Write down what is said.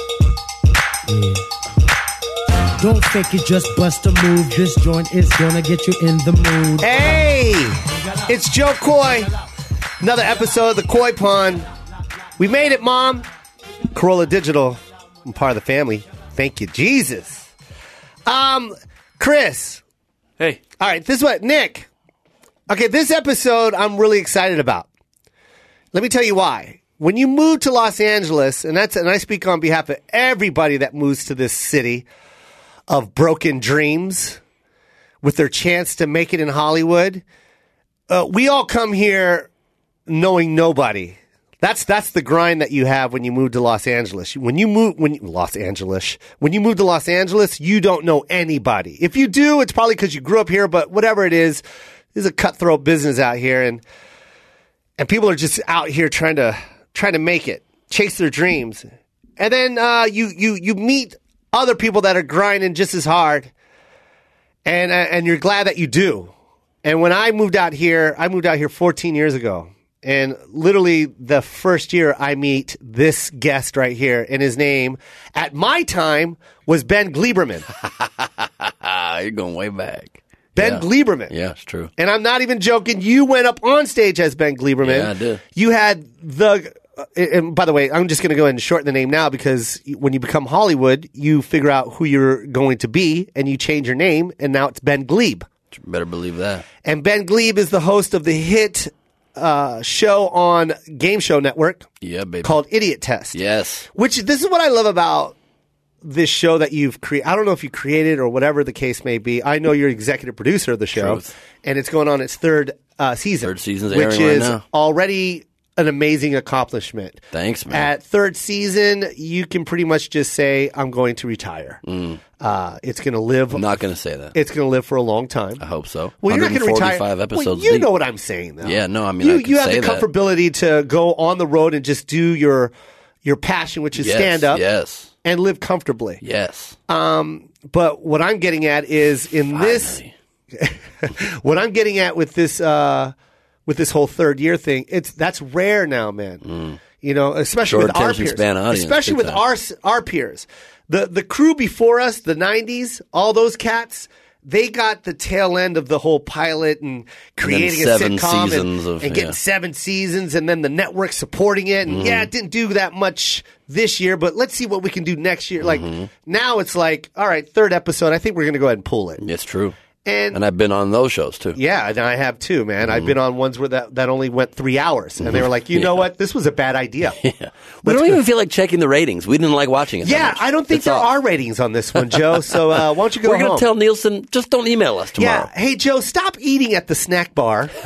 Don't fake it, just bust a move. This joint is gonna get you in the mood. Hey, it's Joe Coy. Another episode of the Koi Pond. We made it, Mom. Corolla Digital. I'm part of the family. Thank you, Jesus. Um, Chris. Hey, All right, this is what Nick. Okay, this episode I'm really excited about. Let me tell you why. When you move to Los Angeles, and that's and I speak on behalf of everybody that moves to this city of broken dreams with their chance to make it in Hollywood, uh, we all come here knowing nobody. That's that's the grind that you have when you move to Los Angeles. When you move when you- Los Angeles, when you move to Los Angeles, you don't know anybody. If you do, it's probably because you grew up here. But whatever it is, this is a cutthroat business out here, and and people are just out here trying to trying to make it, chase their dreams, and then uh, you you you meet other people that are grinding just as hard, and uh, and you're glad that you do. And when I moved out here, I moved out here 14 years ago. And literally the first year I meet this guest right here, and his name at my time was Ben Gleiberman. ah, you're going way back. Ben yeah. Gleiberman. Yeah, it's true. And I'm not even joking. You went up on stage as Ben Gleiberman. Yeah, I did. You had the. uh, And by the way, I'm just going to go ahead and shorten the name now because when you become Hollywood, you figure out who you're going to be and you change your name, and now it's Ben Glebe. You better believe that. And Ben Glebe is the host of the hit uh, show on Game Show Network Yeah, baby. called Idiot Test. Yes. Which this is what I love about this show that you've created. I don't know if you created or whatever the case may be. I know you're executive producer of the show, Truth. and it's going on its third uh, season. Third season's which airing right is now. already an amazing accomplishment. Thanks, man. At third season, you can pretty much just say, "I'm going to retire." Mm. Uh, it's going to live. I'm not going to say that. It's going to live for a long time. I hope so. Well, you're not going to retire. 145 well, episodes you deep. know what I'm saying, though. Yeah, no, I mean, you, I could you have the say that. comfortability to go on the road and just do your your passion, which is Yes, stand up Um, Yes. and live comfortably. Yes. But what I'm getting at is in this, Finally. what I'm getting at with this, uh, with this whole third year thing, it's that's rare now, man. You know, especially Mm. Short with our attention peers, span audience, especially big with time. our s- our peers, the the crew before us, the '90s, all those cats. They got the tail end of the whole pilot and creating seven a sitcom and, seasons of- and getting yeah. seven seasons and then the network supporting it. Mm-hmm. And yeah, it didn't do that much this year, but let's see what we can do next year. Mm-hmm. Like now it's like, all right, third episode, I think we're going to go ahead and pull it. It's true. And, And Mm-hmm. I've been on those shows too. yeah, and I have too, man. I've been on ones where that, that only went three hours and they Mm-hmm. were like, you know what? This was a bad idea. yeah. We don't even feel like checking the ratings. We didn't like watching it. that much. I don't think It's there off. are ratings on this one, Joe. So uh, why don't you go We're home? going to tell Nielsen, just don't email us tomorrow. yeah. Hey, Joe, stop eating at the snack bar